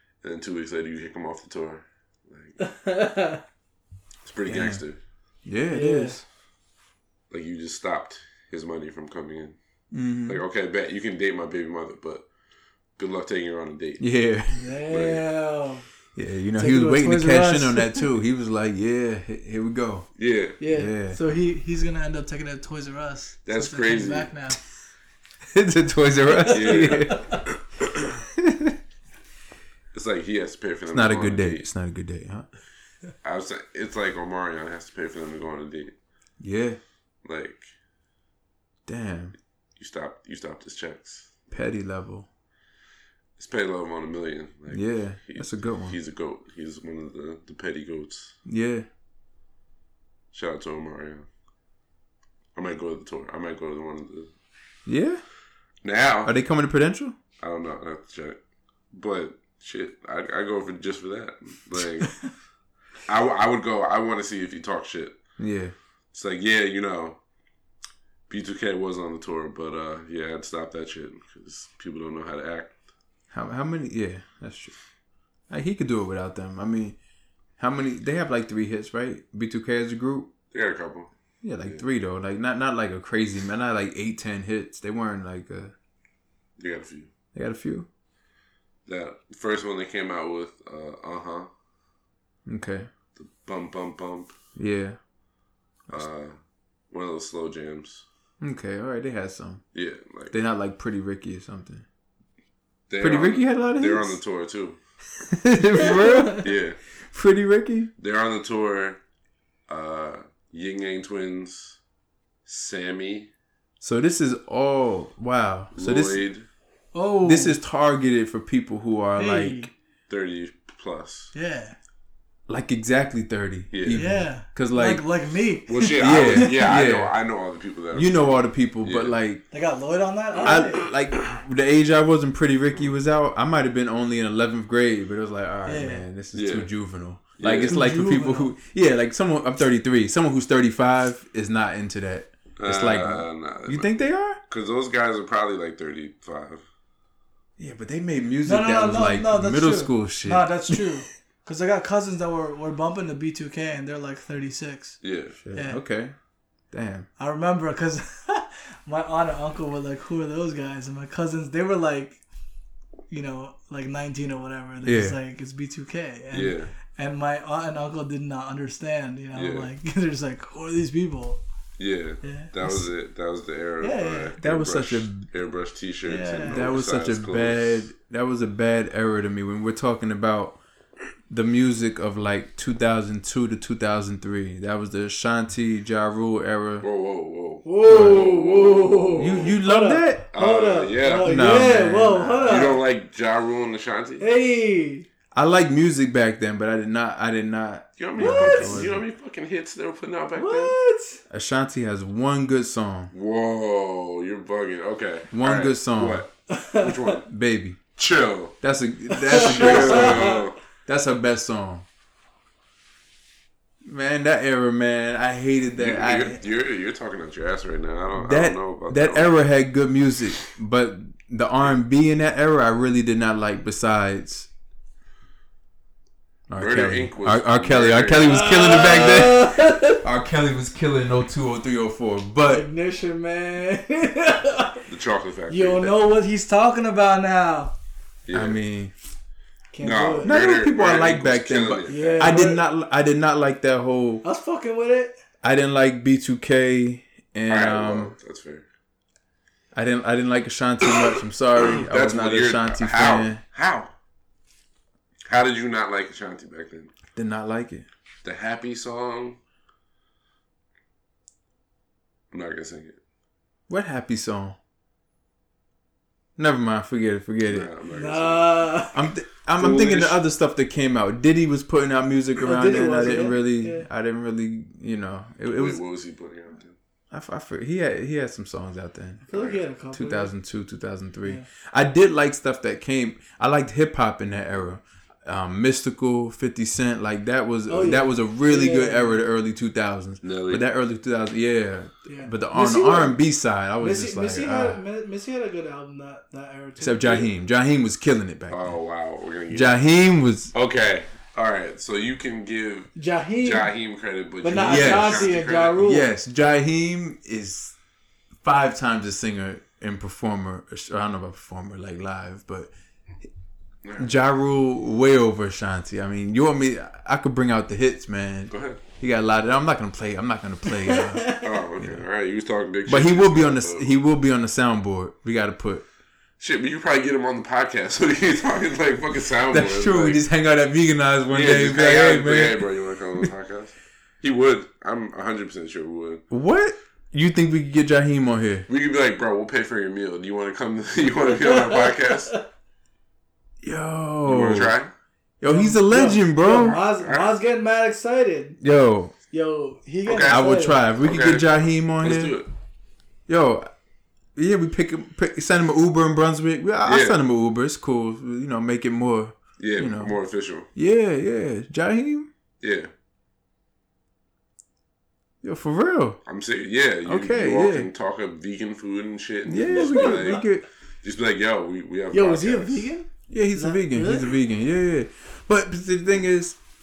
And then two weeks later, you kick him off the tour. Like, it's pretty Damn. gangster. Yeah, it Yeah. is. Like you just stopped his money from coming in. Mhm. Like, okay, bet you can date my baby mother, but good luck taking her on a date. Yeah, Damn. yeah. You know, Take he was it to a waiting to Toys R cash in Us. on that too. He was like, "Yeah, he- here we go." Yeah, Yeah. Yeah. So he he's gonna end up taking that Toys R Us. That's since they came crazy. Back now. it's a Toys R Us. Yeah. Yeah. it's like he has to pay for them. Not to a go good on day. It's not a good day, huh? I was like, it's like Omarion has to pay for them to go on a date. Yeah. Like Damn. you stopped, you stopped his checks. Petty level. It's pay love on a million. Like, Yeah, he- that's a good one. He's a goat. He's one of the the petty goats. Yeah. Shout out to Omarion. I might go to the tour. I might go to one of the Yeah. now. Are they coming to Prudential? I don't know. I have to check. But shit, I, I go for just for that. Like, I, w- I would go. I want to see if you talk shit. Yeah. It's like, yeah, you know, B2K was on the tour, but uh, yeah, I'd stop that shit because people don't know how to act. How how many? Yeah, that's true. Like, he could do it without them. I mean, how many? They have like three hits, right? B2K as a group. They got a couple. Yeah, like Yeah. three though. Like not not like a crazy man. Not like eight ten hits. They weren't like uh They got a few. They got a few. That first one they came out with, uh huh, Okay. bump, bump, bump. Yeah. Uh, one of those slow jams. Okay, all right, they had some. Yeah, like They're not like Pretty Ricky or something. they're Pretty on- Ricky had a lot of They're on the hits. tour too. For real? Yeah, Pretty Ricky? They're on the tour. Uh, Ying Yang Twins, Sammy, So this is all wow. So this Lloyd, Oh, this is targeted for people who are hey. like thirty plus. yeah, like exactly thirty. Yeah. even. yeah, Cause like, like, like me. Well, shit, I was- Yeah, yeah, I yeah. know, I know all the people that. you know all the people, but Yeah. like They got Lloyd on that. I Alright. like the age I was when Pretty Ricky was out. I might have been only in eleventh grade, but it was like, all right, Yeah. man, this is Yeah. too juvenile. Like Yeah. it's Too like for people who, yeah, like someone I'm 33. Someone who's 35 is not into that. It's like Uh, you think they are? because those guys are probably like thirty-five. Yeah, but they made music no, that no, was no, like no, that's middle true. school shit. Nah, that's true. Cause I got cousins that were, were bumping the B2K and they're like 36. Yeah, Shit, yeah. Okay, damn. I remember cause my aunt and uncle were like, "Who are those guys?" And my cousins, they were like, you know, like 19 or whatever. They're just Yeah. like, "It's B2K." And, yeah, and my aunt and uncle did not understand. You know, Yeah. like they're just like, "Who are these people?" yeah. Yeah. That was it. That was the era. Yeah, of, uh, yeah. That was such a- airbrush- airbrush T-shirts. Yeah. And That was such a oversized bad. clothes. That was a bad era to me when we're talking about the music of like 2002 to 2003. That was the Shanti Ja Rule era. Whoa, whoa, whoa! whoa! You you love Hold up. that? Hold Uh, up. yeah. Oh, Nah, yeah. man. Whoa. Hold You up. don't like Ja Rule and Ashanti? Hey. I like music back then, but I did not. I did not. You know how many What? fucking, you know how many fucking hits they were putting out back then? What? Ashanti has one good song, Whoa, you're bugging. Okay, One All right. good song. What? Which one? baby. Chill. That's a that's a good song. Chill. That's her best song. Man, that era, man, I hated that. I, You're, you're, you're talking out your ass right now. I don't, I that don't know about that one. era had good music, but the R and B in that era I really did not like. Besides, R. Murder, Kelly, Inc. was R. R. Kelly, R. murder. Kelly was killing it back then. Uh, R. Kelly was killing oh in 02, 03, 04. But Ignition, man. the Chocolate Factory. you don't know what he's talking about now. Yeah. I mean, Can't no, do it. Not even Murder- people I Murder, like Inc. back was then, killing but- it. Yeah. I but did not, I did not like that whole. I was fucking with it. I didn't like B2K, and Alright, um, well, that's fair. I didn't, I didn't like Ashanti much. I'm sorry, I was That's not what a you're- Ashanti how? fan. How? How did you not like Ashanti back then? Did not like it. The happy song. I'm not gonna sing it. What happy song? Never mind. Forget it. Forget it. Nah, I'm not gonna sing it. Nah. I'm, th- I'm, I'm thinking the Foolish. other stuff that came out. Diddy was putting out music Oh, around Diddy it, and I was, didn't yeah, really, yeah. I didn't really, you know, it, it Wait, was. what was he putting out? Then? I, f- I f- he had he had some songs out then. I feel like he had a couple. 2002, 2003. Oh, Yeah. I did like stuff that came. I liked hip hop in that era. Um, Mystical, 50 Cent, like that was Oh, yeah. that was a really good Yeah. era, the early 2000s. Nelly. But that early 2000s, yeah. Yeah. But the on Missy the was- R and B side, I was Missy, just like, Missy, ah. had, Mi- Missy had a good album that, that era too. except Jaheim. Jaheim was killing it back. then. oh wow, we're gonna get. Jaheim was okay, all right. So you can give Jaheim. Jaheim credit, but, But you can't not give Yes. Ashanti and credit. Ja Rule. yes. Jaheim is five times a singer and performer. I don't know about performer like live, but Ja Rule way over Ashanti. I mean, you want me? I could bring out the hits, man. Go ahead. He got a lot of. I'm not gonna play. I'm not gonna play. uh, Oh, okay. All right. You was talking big but shit. he will be on the. Uh, He will be on the soundboard. We got to put. Shit, but you probably get him on the podcast. So you talking like fucking soundboard. That's true. we Like, just hang out at Veganize one yeah, day. and just be like, hang out hey, and be like, man. hey, bro, you want to come on the podcast? He would. I'm 100 percent sure we would. What? You think we could get Jaheim on here? We could be like, bro, we'll pay for your meal. Do you want to come? you want to be on our podcast? You Yo. want to try? Yo, Oh, he's a legend, Yo, bro. Maz, Maz getting mad excited. Yo, Yo, he getting Okay. I excited. will try. If we could Okay. get Jaheim on Let's here. do it. Yo, yeah, we pick him, pick, send him an Uber in Brunswick. I, I Yeah. send him an Uber. It's cool. You know, make it more. Yeah, You know. more official. Yeah, yeah. Jaheim? Yeah, Yo, for real. I'm saying. Yeah, you, Okay, You walk yeah. and talk of vegan food and shit. And Yeah, just, we be could, we like, could. just be like, yo, we we have. a Yo, was he a podcast. vegan? Yeah, he's a Nah, vegan. He's a really? vegan. Yeah, yeah. But the thing is,